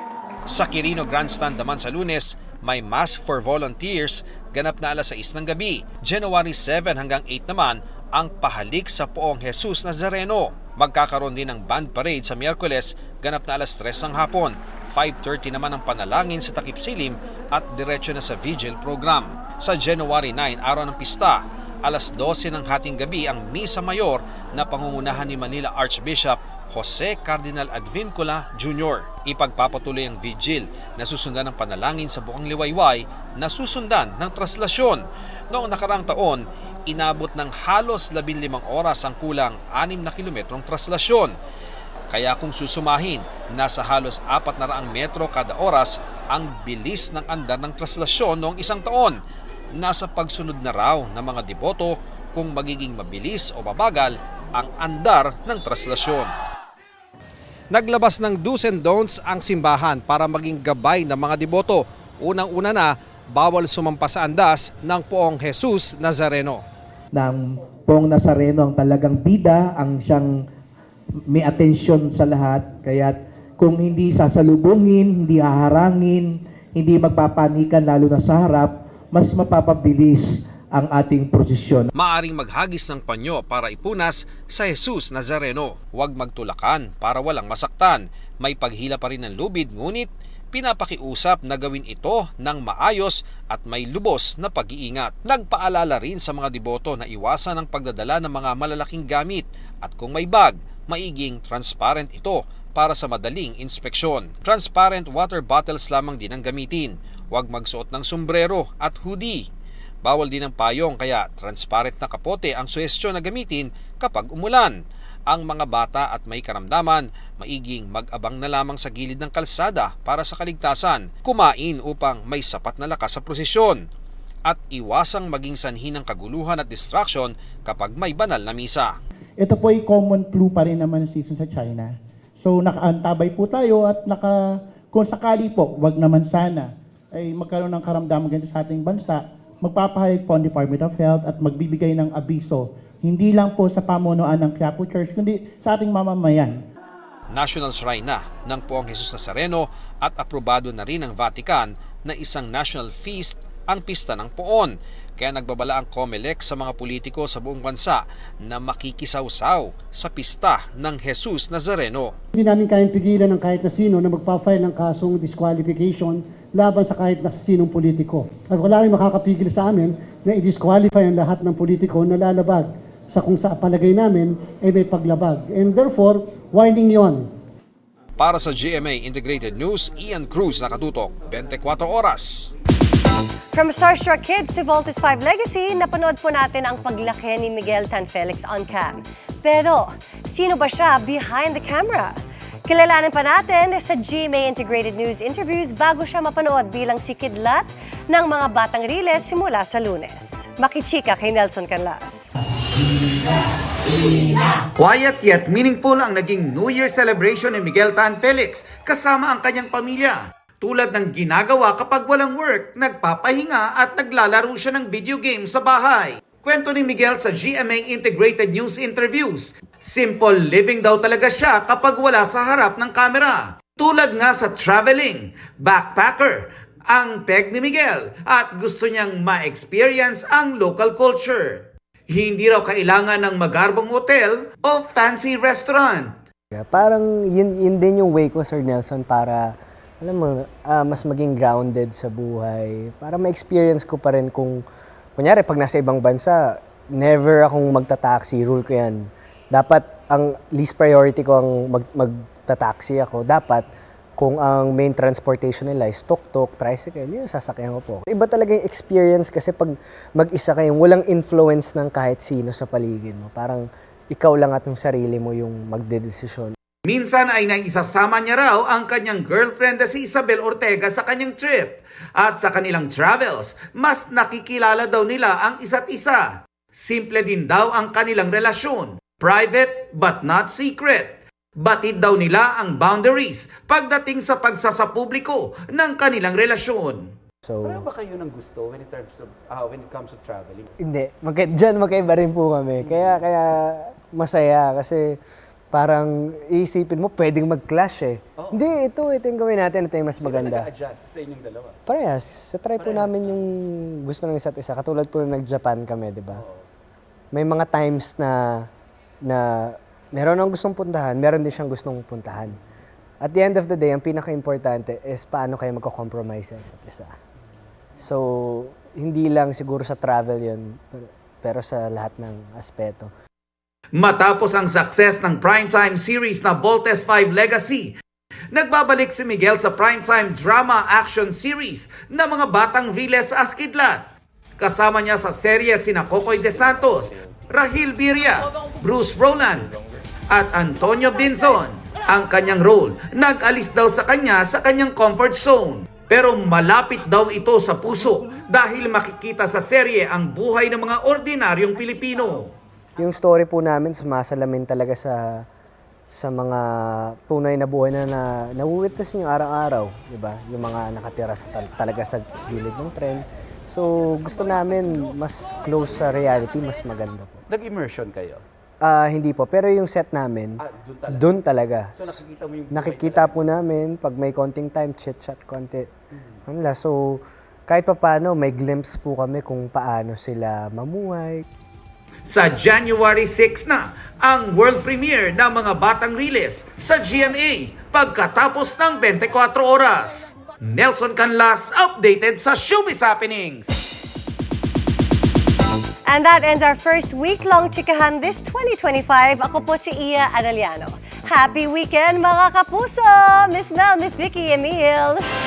Sa Quirino Grandstand naman sa lunes, may Mass for Volunteers ganap na alas 6 ng gabi. January 7 hanggang 8 naman ang pahalik sa poong Jesus Nazareno. Magkakaroon din ng band parade sa Miyerkules ganap na alas 3 ng hapon. 5.30 naman ang panalangin sa Takip Silim at diretso na sa vigil program. Sa January 9, araw ng pista, alas 12 ng hating gabi ang Misa Mayor na pangungunahan ni Manila Archbishop Jose Cardinal Advincula Jr. Ipagpapatuloy ang vigil na susundan ng panalangin sa buong liwayway na susundan ng traslasyon. Noong nakaraang taon, inabot ng halos 15 oras ang kulang 6 na kilometrong traslasyon. Kaya kung susumahin, nasa halos 400 metro kada oras ang bilis ng andar ng traslasyon noong isang taon nasa pagsunod na raw ng mga deboto kung magiging mabilis o mabagal ang andar ng traslasyon. Naglabas ng do's and don'ts ang simbahan para maging gabay ng mga deboto. Unang-una na, bawal sumampa sa andas ng poong Jesus Nazareno. ng Pong Nazareno ang talagang bida, ang siyang may atensyon sa lahat. Kaya kung hindi sasalubungin, hindi haharangin, hindi magpapanikan lalo na sa harap, mas mapapabilis ang ating prosesyon. Maaring maghagis ng panyo para ipunas sa Jesus Nazareno. Huwag magtulakan para walang masaktan. May paghila pa rin ng lubid ngunit pinapakiusap na gawin ito ng maayos at may lubos na pag-iingat. Nagpaalala rin sa mga deboto na iwasan ang pagdadala ng mga malalaking gamit at kung may bag, maiging transparent ito para sa madaling inspeksyon. Transparent water bottles lamang din ang gamitin. Huwag magsuot ng sombrero at hoodie. Bawal din ang payong kaya transparent na kapote ang suhestyon na gamitin kapag umulan. Ang mga bata at may karamdaman, maiging mag-abang na lamang sa gilid ng kalsada para sa kaligtasan, kumain upang may sapat na lakas sa prosesyon, at iwasang maging sanhi ng kaguluhan at distraction kapag may banal na misa. Ito po ay common flu pa rin naman season sa China. So nakaantabay po tayo at naka, kung sakali po, wag naman sana, ay magkaroon ng karamdaman ganito sa ating bansa, magpapahayag po ang Department of Health at magbibigay ng abiso, hindi lang po sa pamunuan ng Quiapo Church, kundi sa ating mamamayan. National Shrine na ng Poong Jesus Nazareno at aprobado na rin ng Vatican na isang national feast ang pista ng Poon. Kaya nagbabala ang COMELEC sa mga politiko sa buong bansa na makikisawsaw sa pista ng Jesus Nazareno. Hindi namin kayang pigilan ng kahit na sino na magpa-file ng kasong disqualification laban sa kahit na sinong politiko. At wala rin makakapigil sa amin na i-disqualify ang lahat ng politiko na lalabag sa kung sa palagay namin ay may paglabag. And therefore, warning yon. Para sa GMA Integrated News, Ian Cruz nakatutok 24 oras. From Starstruck Kids to Voltes 5 Legacy, napanood po natin ang paglaki ni Miguel Tan Felix on cam. Pero, sino ba siya behind the camera? Kilalanin pa natin sa GMA Integrated News interviews bago siya mapanood bilang si Kidlat ng mga batang riles simula sa lunes. Makichika kay Nelson Canlas. Quiet yet meaningful ang naging New Year celebration ni Miguel Tan Felix kasama ang kanyang pamilya. Tulad ng ginagawa kapag walang work, nagpapahinga at naglalaro siya ng video game sa bahay. Kwento ni Miguel sa GMA Integrated News interviews. Simple living daw talaga siya kapag wala sa harap ng kamera. Tulad nga sa traveling, backpacker, ang peg ni Miguel at gusto niyang ma-experience ang local culture. Hindi raw kailangan ng magarbong hotel o fancy restaurant. Parang yun, yun din yung way ko, Sir Nelson, para alam mo, ah, mas maging grounded sa buhay. Para ma-experience ko pa rin kung, kunyari, pag nasa ibang bansa, never akong magta-taxi, rule ko yan. Dapat, ang least priority ko ang mag, magta-taxi ako. Dapat, kung ang main transportation nila is tuk-tuk, tricycle, yun sasakyan ko po. Iba talaga yung experience kasi pag mag-isa kayo, walang influence ng kahit sino sa paligid mo. Parang ikaw lang at yung sarili mo yung magdedesisyon. Minsan ay naisasama niya raw ang kanyang girlfriend na si Isabel Ortega sa kanyang trip. At sa kanilang travels, mas nakikilala daw nila ang isa't isa. Simple din daw ang kanilang relasyon. Private but not secret. Batid daw nila ang boundaries pagdating sa pagsasapubliko ng kanilang relasyon. So, Pareho ba kayo ng gusto when, in terms of, ah, when it comes to traveling? Hindi. Magka, dyan magkaiba rin po kami. Kaya, kaya masaya kasi parang iisipin mo pwedeng mag-clash eh. Hindi, ito, ito yung gawin natin, ito yung mas Sino maganda. nag-adjust sa inyong dalawa? Parehas. Sa try po namin yung gusto ng isa't isa. Katulad po nung nag-Japan kami, di ba? May mga times na na meron ang gustong puntahan, meron din siyang gustong puntahan. At the end of the day, ang pinaka-importante is paano kayo magko-compromise sa isa't isa. So, hindi lang siguro sa travel yun, pero, pero sa lahat ng aspeto. Matapos ang success ng primetime series na Voltes 5 Legacy, nagbabalik si Miguel sa primetime drama action series na mga batang Riles Askidlat. Kasama niya sa serye sina Kokoy De Santos, Rahil Birria, Bruce Roland, at Antonio Binzon. Ang kanyang role, nag-alis daw sa kanya sa kanyang comfort zone. Pero malapit daw ito sa puso dahil makikita sa serye ang buhay ng mga ordinaryong Pilipino. Yung story po namin sumasalamin talaga sa sa mga tunay na buhay na, na nawi-witness nyo araw-araw, di ba? Yung mga nakatira sa, tal- talaga sa gilid ng tren. So, gusto namin mas close sa reality, mas maganda po. Nag-immersion kayo? Ah, hindi po, pero yung set namin, Ah, dun talaga? talaga. So nakikita mo yung buhay Nakikita po namin, pag may konting time, chit-chat konti. So, nila. So, kahit pa paano, may glimpse po kami kung paano sila mamuhay. Sa January 6 na ang world premiere ng mga Batang Riles sa GMA pagkatapos ng 24 oras. Nelson Canlas updated sa Showbiz Happenings. And that ends our first week-long chikahan this 2025. Ako po si Iya Arellano. Happy weekend mga kapuso! Miss Mel, Miss Vicky, Emil.